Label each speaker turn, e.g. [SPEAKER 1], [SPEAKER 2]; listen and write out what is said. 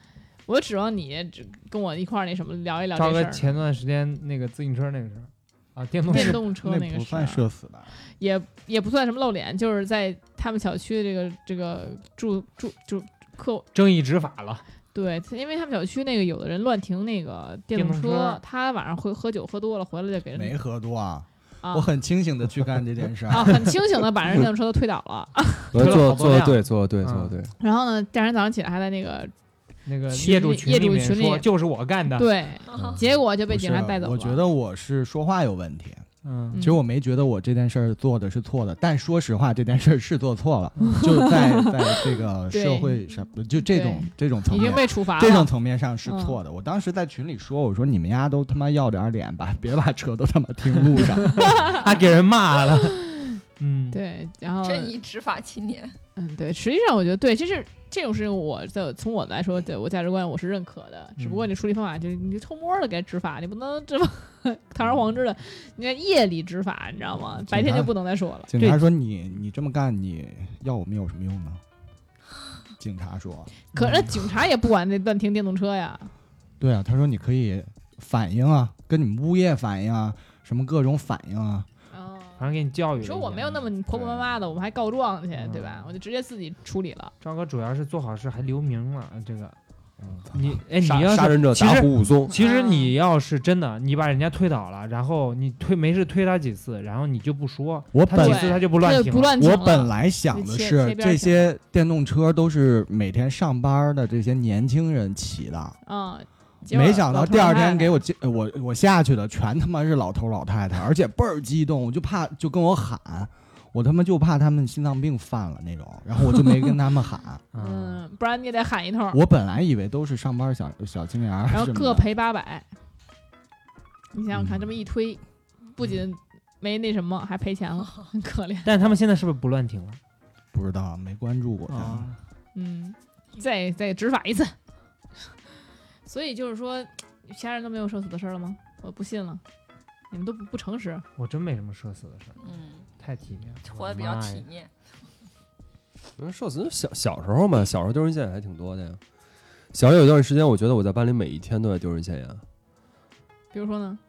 [SPEAKER 1] 我指望你只跟我一块儿那什么聊一聊
[SPEAKER 2] 赵
[SPEAKER 1] 这
[SPEAKER 2] 哥
[SPEAKER 1] 事儿。
[SPEAKER 2] 前段时间那个自行车那个事儿啊，电动
[SPEAKER 1] 电
[SPEAKER 2] 车
[SPEAKER 1] 动车
[SPEAKER 3] 那
[SPEAKER 1] 个啊
[SPEAKER 3] 不
[SPEAKER 1] 事
[SPEAKER 3] 算
[SPEAKER 1] 儿，
[SPEAKER 3] 社死吧？
[SPEAKER 1] 也也不算什么露脸，就是在他们小区的这个这个住住住客
[SPEAKER 2] 争议执法了，
[SPEAKER 1] 对，因为他们小区那个有的人乱停那个电
[SPEAKER 2] 电
[SPEAKER 1] 动
[SPEAKER 2] 动车
[SPEAKER 1] 他晚上回喝酒喝多了回来就给人
[SPEAKER 3] 没喝多啊，
[SPEAKER 1] 啊
[SPEAKER 3] 我很清醒的去干这件事儿。
[SPEAKER 1] 啊 很清醒的把人电动车都推倒了，
[SPEAKER 4] 我
[SPEAKER 2] 推了
[SPEAKER 4] 呃做
[SPEAKER 2] 好多
[SPEAKER 4] 做的
[SPEAKER 2] 辆
[SPEAKER 4] 对，做的对，做的
[SPEAKER 2] 嗯
[SPEAKER 4] 对。
[SPEAKER 1] 然后呢，第二天早上起来还在那个
[SPEAKER 2] 那个
[SPEAKER 1] 群
[SPEAKER 2] 业主
[SPEAKER 1] 里业
[SPEAKER 2] 里
[SPEAKER 1] 主
[SPEAKER 2] 面
[SPEAKER 1] 群里
[SPEAKER 2] 说就是我干的，，
[SPEAKER 1] 对，
[SPEAKER 4] 嗯
[SPEAKER 1] 结果就被
[SPEAKER 3] 啊不是
[SPEAKER 1] 警察带走了。
[SPEAKER 3] 我觉得我是说话有问题。
[SPEAKER 2] 嗯
[SPEAKER 1] 嗯
[SPEAKER 3] 其实我没觉得我这件事儿做的是错的，但说实话，这件事儿是做错了，就在在 这个
[SPEAKER 1] 嗯对
[SPEAKER 3] 社会上，就这种这种层
[SPEAKER 1] 已经
[SPEAKER 3] 面。
[SPEAKER 1] 被处罚
[SPEAKER 3] 这种
[SPEAKER 1] 了。嗯
[SPEAKER 3] 层面上是错的。我当时在群里说：“我说你们丫都他妈要点儿脸吧，别把 车都他妈停路 上。
[SPEAKER 2] 还给人骂了，嗯，
[SPEAKER 1] 对，然后
[SPEAKER 5] 正义执法青年，
[SPEAKER 1] 嗯，对，实际上我觉得对，就是这种事情我，在从我来说，对我价值观我是认可的。只不过
[SPEAKER 2] 嗯
[SPEAKER 1] 你处理方法就是你偷摸的给执法，你不能这么 堂而皇之的，你在夜里执法，你知道吗？白天就不能再说了”。
[SPEAKER 3] 嗯警察说：“你你这么干，你要我们有什么用呢？”警察说
[SPEAKER 1] 可是警察也不管那乱停电动车呀，：“
[SPEAKER 3] 对啊，他说你可以反映啊，跟你们物业反映啊，什么各种反映啊。
[SPEAKER 1] 哦
[SPEAKER 2] 反正给你教育了
[SPEAKER 1] 你
[SPEAKER 2] 一下。
[SPEAKER 1] 说我没有那么婆婆妈妈的，我们还告状去，对吧
[SPEAKER 2] 嗯？
[SPEAKER 1] 我就直接自己处理了。
[SPEAKER 2] 赵哥主要是做好事还留名了，这个
[SPEAKER 3] 嗯”
[SPEAKER 2] 你哎，你
[SPEAKER 4] 啊杀
[SPEAKER 2] 要
[SPEAKER 4] 杀
[SPEAKER 2] 是
[SPEAKER 4] 人者
[SPEAKER 2] 其
[SPEAKER 4] 打
[SPEAKER 2] 实
[SPEAKER 4] 虎武松，
[SPEAKER 2] 其
[SPEAKER 1] 啊
[SPEAKER 2] 实你要是真的，你把人家推倒了，然后你推没事推他几次，然后你就不说，
[SPEAKER 3] 我
[SPEAKER 2] 他
[SPEAKER 3] 本
[SPEAKER 2] 几次他就不
[SPEAKER 1] 他
[SPEAKER 2] 乱
[SPEAKER 1] 就
[SPEAKER 2] 停
[SPEAKER 1] 不
[SPEAKER 2] 了。
[SPEAKER 1] 乱停
[SPEAKER 3] 我
[SPEAKER 1] 了。
[SPEAKER 3] 本来想的
[SPEAKER 1] 切
[SPEAKER 3] 是
[SPEAKER 1] 切，边儿
[SPEAKER 3] 这
[SPEAKER 1] 去
[SPEAKER 3] 些电动车都是每天上班的这些年轻人骑的，
[SPEAKER 1] 嗯，结果
[SPEAKER 3] 没想到
[SPEAKER 1] 老头
[SPEAKER 3] 第
[SPEAKER 1] 老
[SPEAKER 3] 二
[SPEAKER 1] 太
[SPEAKER 3] 天
[SPEAKER 1] 太
[SPEAKER 3] 给我接呃我我下去的全他妈是老头老太太，而且倍儿激动，我就怕就跟我喊，我他妈就怕他们心脏病犯了那种，然后我就没跟他 们喊。
[SPEAKER 2] 嗯，
[SPEAKER 1] 嗯，不然你也得喊一通，
[SPEAKER 3] 我本来以为都是上班小小青年儿什
[SPEAKER 1] 然
[SPEAKER 3] 么
[SPEAKER 1] 后
[SPEAKER 3] 的，
[SPEAKER 1] 各赔八百。你想想看，
[SPEAKER 3] 嗯
[SPEAKER 1] 这么一推，不仅没那什么，还赔钱了，很可怜。
[SPEAKER 2] 但是他们现在是不是不乱停了？
[SPEAKER 3] 不知道没关注过他们。
[SPEAKER 4] 啊
[SPEAKER 1] 嗯，再再执法一次。 所以就是说，其他人都没有社死的事儿了吗？我不信了，你们都不不诚实。
[SPEAKER 2] 我真没什么社死的事儿，
[SPEAKER 5] 嗯，
[SPEAKER 2] 太体面了，
[SPEAKER 5] 活得比较体面。
[SPEAKER 4] 嗯瘦子小小时候嘛，小时候丢人现眼还挺多的呀。小时候有一段时间，我觉得我在班里每一天都在丢人现眼。
[SPEAKER 1] 比如说呢，